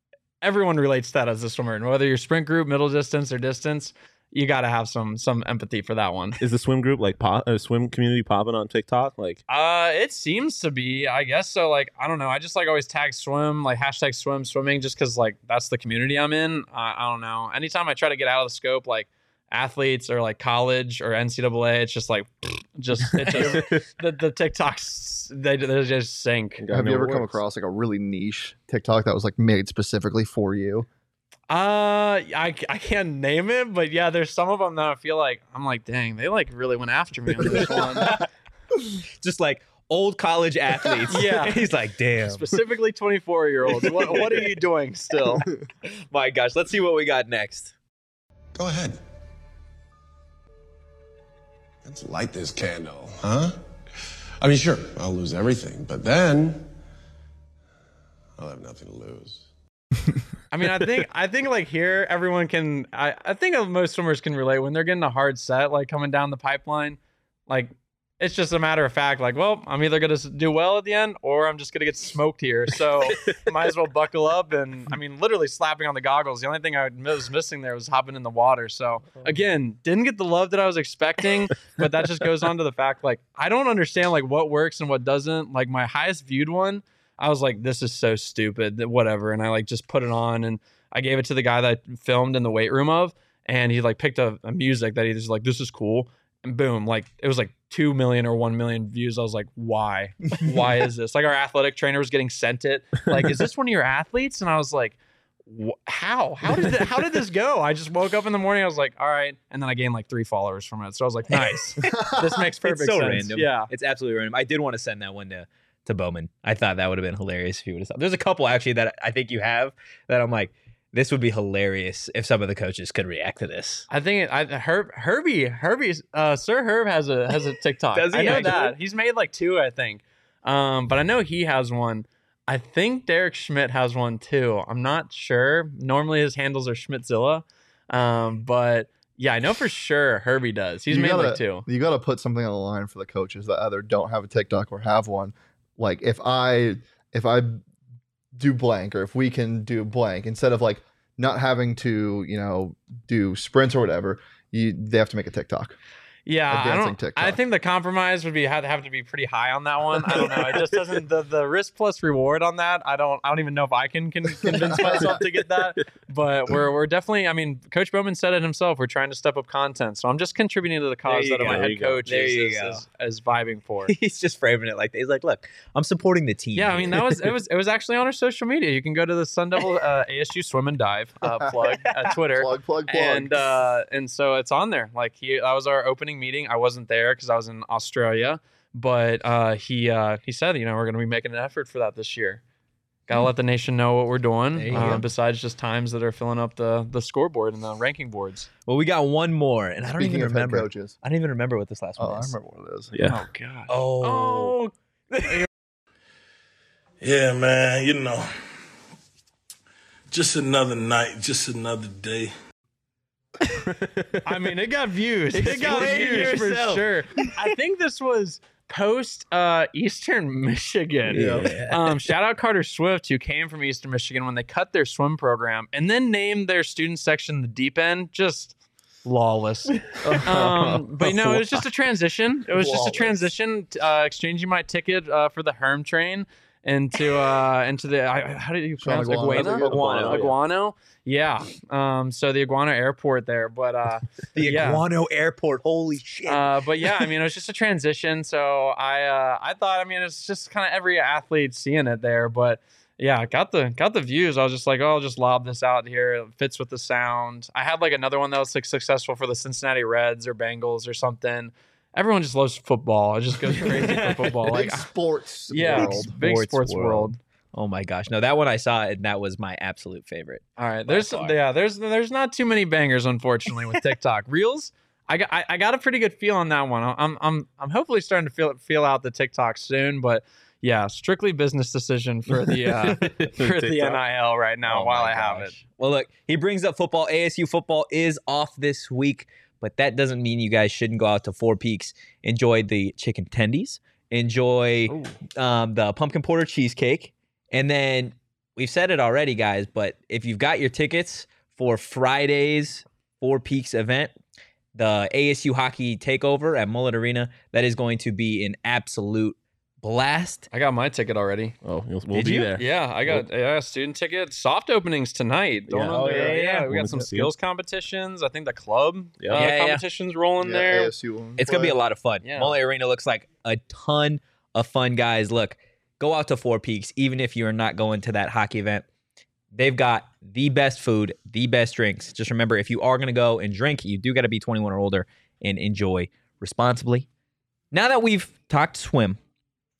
everyone relates to that as a swimmer, and whether you're sprint group, middle distance, or distance, you got to have some some empathy for that one. Is the swim group like pop, uh, swim community popping on TikTok? Like, Uh, it seems to be, I guess. So, like, I don't know. I just like always tag swim, like hashtag swim swimming, just because like that's the community I'm in. I, I don't know. Anytime I try to get out of the scope, like athletes or like college or NCAA, it's just like, just it just the, the TikToks they they just sink. I have know you ever it come works. across like a really niche TikTok that was like made specifically for you? Uh, I I can't name it, but yeah, there's some of them that I feel like I'm like, dang, they like really went after me on this one. Just like old college athletes. Yeah. He's like, damn. Specifically, 24 year olds. What what are you doing still? My gosh. Let's see what we got next. Go ahead. Let's light this candle, huh? I mean, sure, I'll lose everything, but then I'll have nothing to lose. I mean, I think I think like here everyone can. I I think most swimmers can relate when they're getting a hard set, like coming down the pipeline. Like it's just a matter of fact. Like, well, I'm either gonna s- do well at the end, or I'm just gonna get smoked here. So might as well buckle up. And I mean, literally slapping on the goggles. The only thing I was missing there was hopping in the water. So again, didn't get the love that I was expecting. But that just goes on to the fact, like I don't understand like what works and what doesn't. Like my highest viewed one I was like, this is so stupid, that whatever. And I like just put it on and I gave it to the guy that I filmed in the weight room of. And he like picked a, a music that he was like, this is cool. And boom, like it was like 2 million or 1 million views. I was like, why? Why is this? Like our athletic trainer was getting sent it. Like, is this one of your athletes? And I was like, "Wh- how? How did, th- how did this go? I just woke up in the morning. I was like, all right. And then I gained like three followers from it. So I was like, nice. this makes perfect it's so sense. random. Yeah. It's absolutely random. I did want to send that one to to Bowman. I thought that would have been hilarious if you would have. stopped. There's a couple actually that I think you have that I'm like, this would be hilarious if some of the coaches could react to this. I think it, I, Herb Herbie Herbie uh, Sir Herb has a has a TikTok. Does he I know actually? that he's made like two, I think. Um, but I know he has one. I think Derek Schmidt has one too. I'm not sure. Normally his handles are Schmidtzilla, um, but yeah, I know for sure Herbie does. He's You made like gotta- two. You got to put something on the line for the coaches that either don't have a TikTok or have one. Like if I if I do blank or if we can do blank instead of like not having to you know do sprints or whatever, you they have to make a TikTok. Yeah, I dancing don't. I TikTok. think the compromise would be have, have to be pretty high on that one. I don't know. It just doesn't the, the risk plus reward on that. I don't. I don't even know if I can, can convince myself to get that. But we're we're definitely. I mean, Coach Bowman said it himself. We're trying to step up content, so I'm just contributing to the cause you that my go. There head you go. coach There is you is, go. is is vibing for. He's just framing it like he's like, look, I'm supporting the team. Yeah, I mean that was it was it was actually on our social media. You can go to the Sun Devil uh, ASU Swim and Dive uh, plug uh, Twitter Plug plug plug. and uh, and so it's on there. Like he, that was our opening meeting. I wasn't there because I was in Australia, But uh, he uh, he said, you know, we're going to be making an effort for that this year. Got to let the nation know what we're Hmm. There doing. you Uh, go. besides just times that are filling up the the scoreboard and the ranking boards. Well, we got one more, and I don't Speaking even of head remember. coaches. I don't even remember what this last Oh, one I is. remember one of those. Yeah. Oh God. Oh, Yeah, man, you know. Just another night, just another day. I mean, it got views. It got Explain views for yourself. sure. I think this was post uh, Eastern Michigan. Um, shout out Carter Swift, who came from Eastern Michigan when they cut their swim program and then named their student section the deep end. Just lawless. um, but no, it was just a transition. It was just a transition. t- Uh, exchanging my ticket uh, for the Herm train into uh, into the I, how do you Sean pronounce it? Iguana. Iguana? Iguana, yeah. Iguano. Yeah. Um, so the Iguano airport there, but uh, the yeah. Iguano Airport. Holy shit! uh, but yeah, I mean, it was just a transition. So I, uh, I thought, I mean, it's just kind of every athlete seeing it there. But yeah, got the got the views. I was just like, oh, I'll just lob this out here. It fits with the sound. I had like another one that was like successful for the Cincinnati Reds or Bengals or something. Everyone just loves football. It just goes crazy for football. Big Like, sports yeah, world. big Sports sports world. world. oh my gosh! No, that one I saw, and that was my absolute favorite. All right, there's far. yeah, there's there's not too many bangers unfortunately with TikTok reels. I got I, I got a pretty good feel on that one. I'm I'm I'm hopefully starting to feel feel out the TikTok soon, but yeah, strictly business decision for the uh, for the TikTok. NIL right now Oh while my I have it. gosh. Well, look, he brings up football. ASU football is off this week, but that doesn't mean you guys shouldn't go out to Four Peaks. Enjoy the chicken tendies. Enjoy um, the pumpkin porter cheesecake. And then we've said it already, guys, but if you've got your tickets for Friday's Four Peaks event, the ASU hockey takeover at Mullet Arena, that is going to be an absolute blast. I got my ticket already. Oh, you'll, we'll Did be you? there. Yeah, I got yeah, student ticket. Soft openings tonight. Don't Yeah. know Oh, the- yeah, yeah. We Wanna got some see it. skills competitions. I think the club Yeah. Yeah, uh, yeah. competitions rolling Yeah, there. ASU will It's gonna be play. a lot of fun. Yeah. Mullet Arena looks like a ton of fun, guys. Look, go out to Four Peaks, even if you are not going to that hockey event. They've got the best food, the best drinks. Just remember, if you are gonna go and drink, you do gotta be 21 or older and enjoy responsibly. Now that we've talked swim,